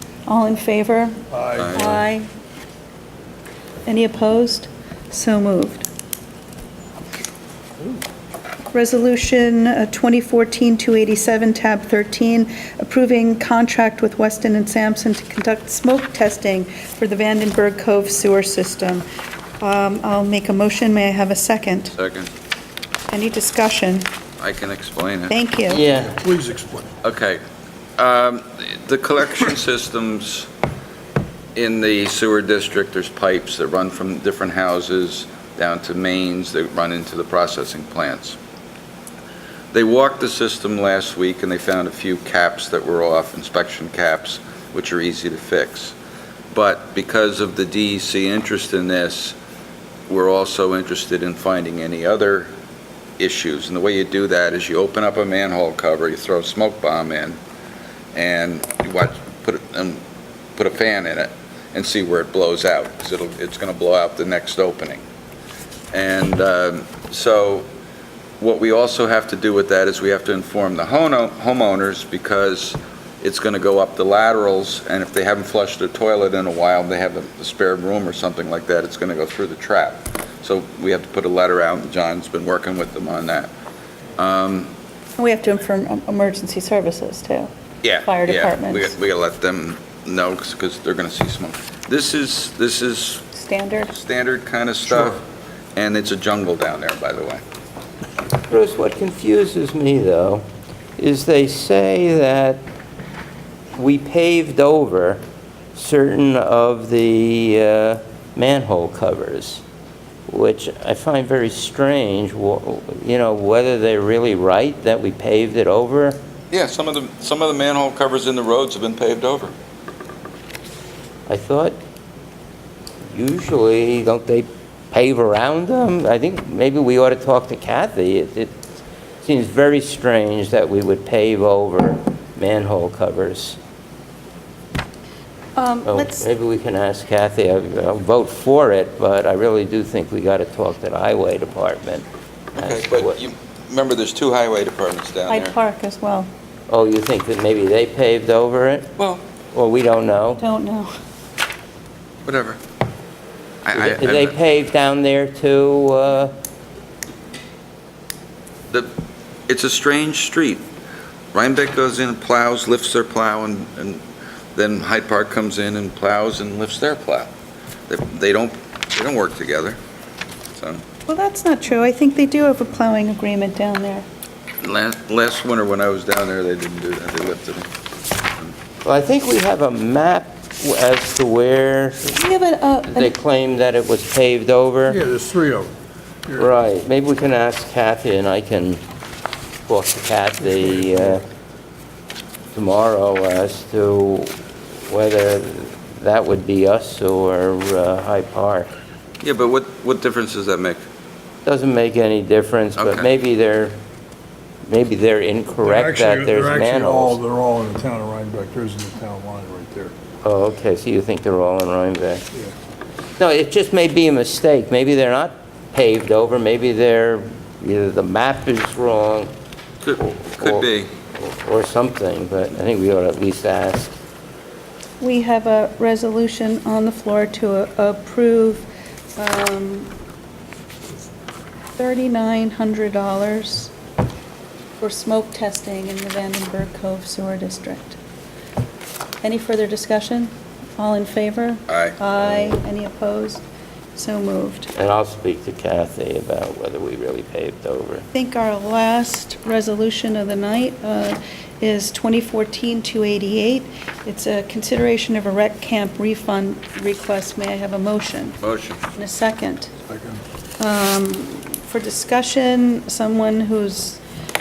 All in favor? Aye. Aye. Any opposed? So moved. Resolution uh, 2014-287, tab 13, approving contract with Weston and Sampson to conduct smoke testing for the Vandenberg Cove sewer system. Um, I'll make a motion, may I have a second? Second, Any discussion? I can explain it. Thank you. Yeah, Please explain. Okay. Um, The collection systems in the sewer district, there's pipes that run from different houses down to mains that run into the processing plants. They walked the system last week, and they found a few caps that were off, inspection caps, which are easy to fix. But because of the DEC interest in this, we're also interested in finding any other issues. And the way you do that is you open up a manhole cover, you throw a smoke bomb in, and you watch, put, it- um, put a fan in it and see where it blows out, because it'll, it's going to blow out the next opening. And um, so what we also have to do with that is we have to inform the hono- homeowners, because it's going to go up the laterals, and if they haven't flushed their toilet in a while, they have a spare room or something like that, it's going to go through the trap. So we have to put a letter out, and John's been working with them on that. Um, We have to inform um, emergency services, too. Yeah. Fire yeah, departments. We, we gotta let them know, because they're gonna see smoke. This is, this is Standard? standard kind of stuff, and it's a jungle down there, by the way. Bruce, what confuses me, though, is they say that we paved over certain of the uh, manhole covers, which I find very strange, wh- you know, whether they're really right that we paved it over. Yeah, some of the, some of the manhole covers in the roads have been paved over. I thought usually, don't they pave around them? I think maybe we ought to talk to Kathy. It it seems very strange that we would pave over manhole covers. Um, Oh, Let's, Maybe we can ask Kathy. I- I'll vote for it, but I really do think we got to talk to the highway department. Okay, as to but what- you, remember, there's two highway departments down Hyde there. Park as well. Oh, you think that maybe they paved over it? Well, Or we don't know? Don't know. whatever. I- I- Did they pave down there too? uh, the- It's a strange street. Rhinebeck goes in, plows, lifts their plow, and, and then Hyde Park comes in and plows and lifts their plow. They, they don't, they don't work together. So, Well, that's not true. I think they do have a plowing agreement down there. last, last winter when I was down there, they didn't do that, they lifted it. Well, I think we have a map as to where We have a, uh, they an- claim that it was paved over. Yeah, there's three of them. Right, maybe we can ask Kathy, and I can talk to Kathy uh, tomorrow as to whether that would be us or uh, Hyde Park. Yeah, but what, what difference does that make? Doesn't make any difference, but Okay. maybe they're, maybe they're incorrect that there's They're actually all, manholes. they're all in the town of Rhinebeck, there's in the town line right there. Oh, okay, so you think they're all in Rhinebeck? Yeah. No, it just may be a mistake. Maybe they're not paved over, maybe they're, either the map is wrong Could, could be. or something, but I think we ought to at least ask. we have a resolution on the floor to a- approve um, $3,900 for smoke testing in the Vandenberg Cove Sewer District. Any further discussion? All in favor? Aye. Aye. Any opposed? So moved. And I'll speak to Kathy about whether we really paved over. I think our last resolution of the night uh, is 2014-288. It's a consideration of a rec camp refund request. May I have a motion Motion. and a second? Second. Um, For discussion, someone whose